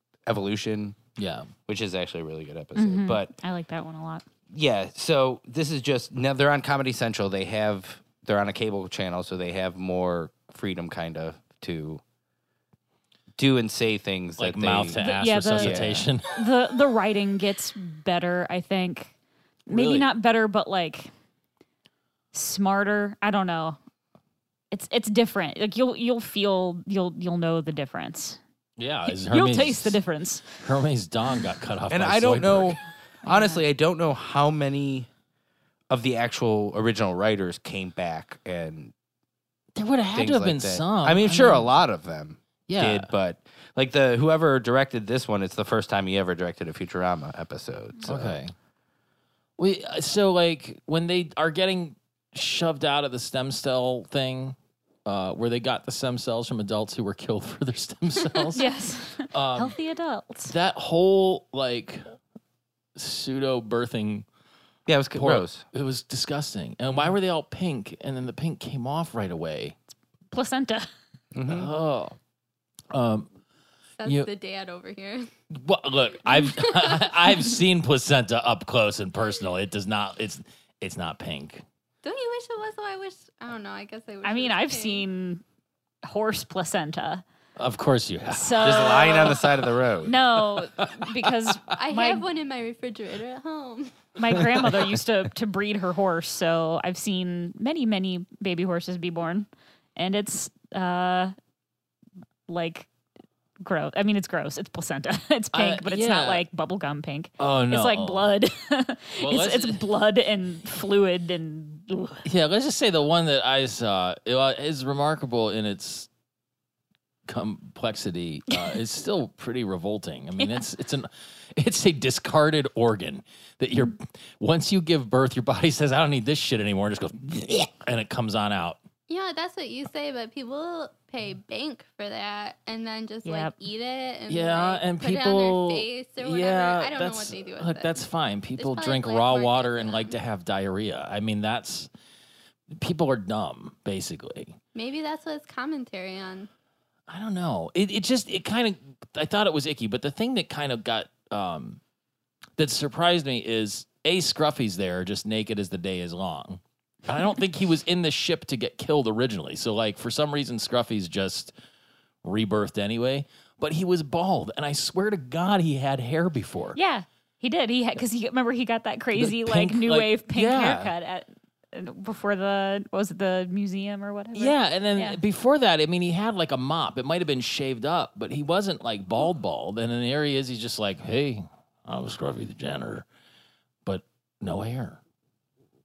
evolution, Yeah, which is actually a really good episode. Mhm. But I like that one a lot. yeah, so this is just, now they're on Comedy Central. They have, they're on a cable channel, so they have more freedom kind of to do and say things like that they- mouth to The- ass yeah, the- resuscitation. the The writing gets better, I think. Maybe Really? not better, but like smarter. I don't know. It's it's different. Like you'll you'll feel you'll you'll know the difference. Yeah, Uh, is you'll Hermes- taste the difference. Hermes Don got cut off, and by I don't Zoidberg. know. Honestly, I don't know how many of the actual original writers came back and There would have had things to have like been that. some. I mean, sure, a lot of them Yeah, did, but like the whoever directed this one, it's the first time he ever directed a Futurama episode. So. Okay. We uh, so like when they are getting shoved out of the stem cell thing, uh, where they got the stem cells from adults who were killed for their stem cells. Yes, um, healthy adults. that whole like pseudo birthing yeah, it was Poor- Mm-hmm. gross. it was disgusting. And why were they all pink? And then the pink came off right away. Placenta. Mhm. Oh. Um, That's You- the dad over here. Well, look, I've I've seen placenta up close and personal. It does not. It's it's not pink. Don't you wish it was? though? I wish. I don't know. I guess I wish. I it mean, was I've pink. seen horse placenta. Of course you have. So Just lying on the side of the road. No, because I my- have one in my refrigerator at home. my grandmother used to to breed her horse, so I've seen many many baby horses be born, and it's uh like gross. I mean, it's gross. It's placenta. It's Uh, pink, but it's not yeah. like bubblegum pink. Oh no, It's like blood. it's, let's- it's blood and fluid and ugh. Yeah, let's just say the one that I saw it wa- is remarkable in its complexity. Uh, it's still pretty revolting. I mean, it's it's an it's a discarded organ that you're once you give birth, your body says, "I don't need this shit anymore," and just goes and it comes on out. Yeah, that's what you say, but people pay bank for that and then just like Yep. eat it and Yeah, like, and put people. it on their face or whatever. Yeah, I don't know that's, what they do with look, it. That's fine. People probably drink black raw market water for and them. like to have diarrhea. I mean, that's people are dumb, basically. Maybe that's what it's commentary on. I don't know. It it just it kind of I thought it was icky, but the thing that kind of got um that surprised me is a Scruffy's there just naked as the day is long. And I don't think he was in the ship to get killed originally. So like for some reason Scruffy's just rebirthed anyway, but he was bald and I swear to god he had hair before. yeah. He did. He because he remember he got that crazy like pink, new like- wave pink yeah. haircut at before the what was it the museum or whatever. Yeah, and then Yeah. before that, I mean, he had like a mop. It might have been shaved up, but he wasn't like bald bald. And then there he is. He's just like, hey, I was Scruffy the janitor, but no hair.